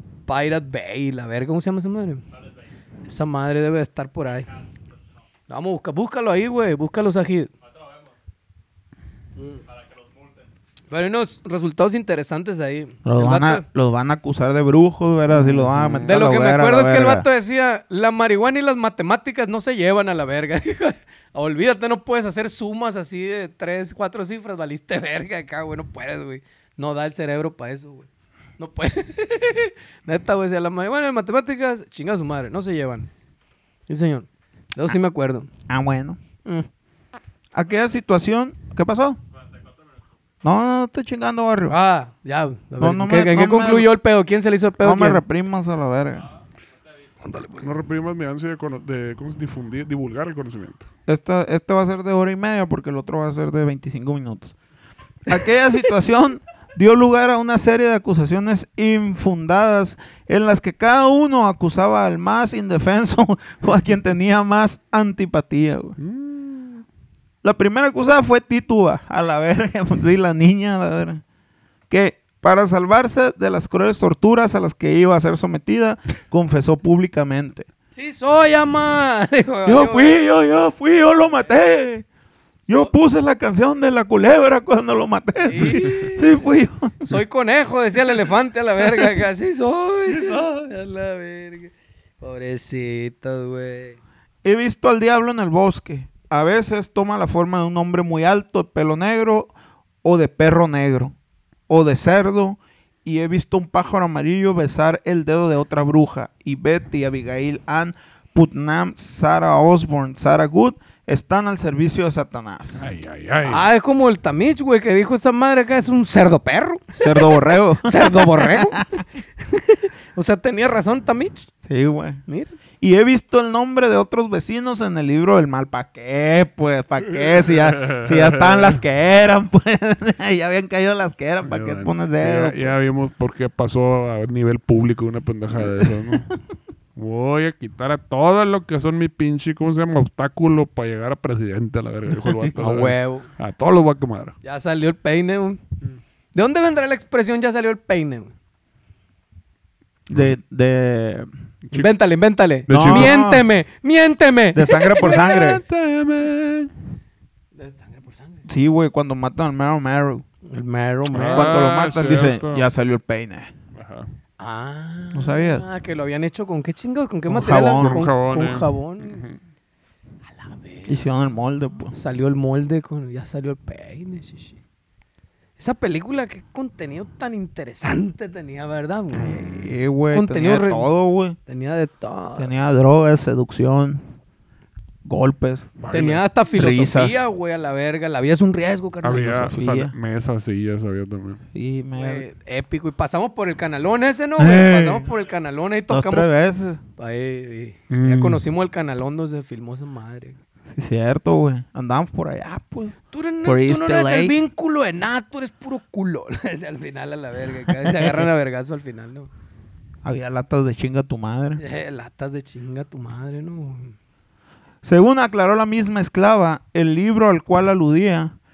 Pirate Bay, la verga, ¿cómo se llama esa madre? Esa madre debe de estar por ahí. Vamos, busca, búscalo ahí, güey. Búscalo, Sajid. Pero hay unos resultados interesantes ahí. Los El van, vato- a, los van a acusar de brujos, ¿verdad? Así los van a meter de a lo la que me hoguera, acuerdo la es que el verga. vato decía, la marihuana y las matemáticas no se llevan a la verga. Olvídate, no puedes hacer sumas así de tres, cuatro cifras, valiste verga acá, güey, no puedes, güey. No da el cerebro para eso, güey. No puedes. Neta, güey, decía, la marihuana y las matemáticas, chinga su madre, no se llevan. Sí, señor. De eso sí me acuerdo. Ah, bueno. Mm. aquella situación, ¿qué pasó? No, no, no estoy chingando, barrio. Ah, ya. a ver, No, no ¿en ¿Qué, me- en no qué me- concluyó el pedo? ¿Quién se le hizo el pedo? no me ¿Quién? reprimas a la verga. pues. No reprimas mi ansia de, cono- de ¿cómo se difundir, divulgar el conocimiento. Esta, este va a ser de hora y media porque el otro va a ser de 25 minutos. Aquella situación dio lugar a una serie de acusaciones infundadas en las que cada uno acusaba al más indefenso o a quien tenía más antipatía. güey. La primera acusada fue Tituba, a la verga, pues, sí, la niña, a la verga. Que para salvarse de las crueles torturas a las que iba a ser sometida, confesó públicamente. Sí, soy, ama. Dijo, Yo dijo, fui, yo, yo fui, yo lo maté. Yo puse la canción de la culebra cuando lo maté. Sí, Sí. fui yo. Soy conejo, decía el elefante a la verga. que Así soy. Sí soy. A la verga. Pobrecita, güey. He visto al diablo en el bosque. A veces toma la forma de un hombre muy alto, de pelo negro, o de perro negro, o de cerdo. Y he visto un pájaro amarillo besar el dedo de otra bruja. Y Betty, Abigail, Ann, Putnam, Sarah Osborne, Sarah Good están al servicio de Satanás. Ay, ay, ay. Ah, es como el Tamich, güey, que dijo esta madre acá es un cerdo perro. Cerdo borrego. Cerdo borrego. o sea, tenía razón Tamich. Sí, güey. Mira. Y he visto el nombre de otros vecinos en el libro del mal. ¿Para qué? Pues, ¿para qué? Si ya, si ya estaban las que eran, pues. ya habían caído las que eran. ¿Para qué Bueno, pones pues? dedo? Ya, ya vimos por qué pasó a nivel público una pendeja de eso, ¿no? Voy a quitar a todo lo que son mi pinche, ¿cómo se llama? Obstáculo para llegar a presidente a la verga. dijo el vato, A a la verga. huevo. A todos los voy a quemar. Ya salió el peine, güey. ¿De dónde vendrá la expresión ya salió el peine, güey? De, de, Invéntale, invéntale. De Chico. Miénteme, miénteme. de sangre por sangre. Cuéntame. De sangre por sangre. Sí, güey, cuando matan al Mero Mero. El mero, mero. Ah, Cuando lo matan, dicen, cierto. ya salió el peine. Ajá. Ah. No sabía. Ah, que lo habían hecho con qué chingados, con qué Con material. jabón. Con Con jabón, Con eh. jabón. Hicieron el molde, pues. Salió el molde, con, ya salió el peine. sí, sí. Esa película, qué contenido tan interesante tenía, ¿verdad, güey? Sí, güey. Contenido Tenía re- todo, güey. Tenía de todo. Tenía, Tenía drogas, seducción, golpes. hasta Risas. filosofía, güey, a la verga. La vida es un riesgo, carnal. Había o filosofía. sea, mesas, sillas, había también. Sí, me. Güey, épico. Y pasamos por el canalón ese, ¿no? güey? Eh. Pasamos por el canalón ahí Dos, tocamos. tres veces. Ahí, ahí. Mm. Ya conocimos el canalón donde se filmó esa madre. Sí, cierto, güey. Andamos por allá, pues. Tú, eres, Por tú East no eres LA. el vínculo de nada, tú eres puro culo. Le dice al final a la verga. y cada vez se agarran a vergazo al final, ¿no? Había latas de chinga tu madre. Eh, latas de chinga tu madre, ¿no? Según aclaró la misma esclava, el libro al cual aludía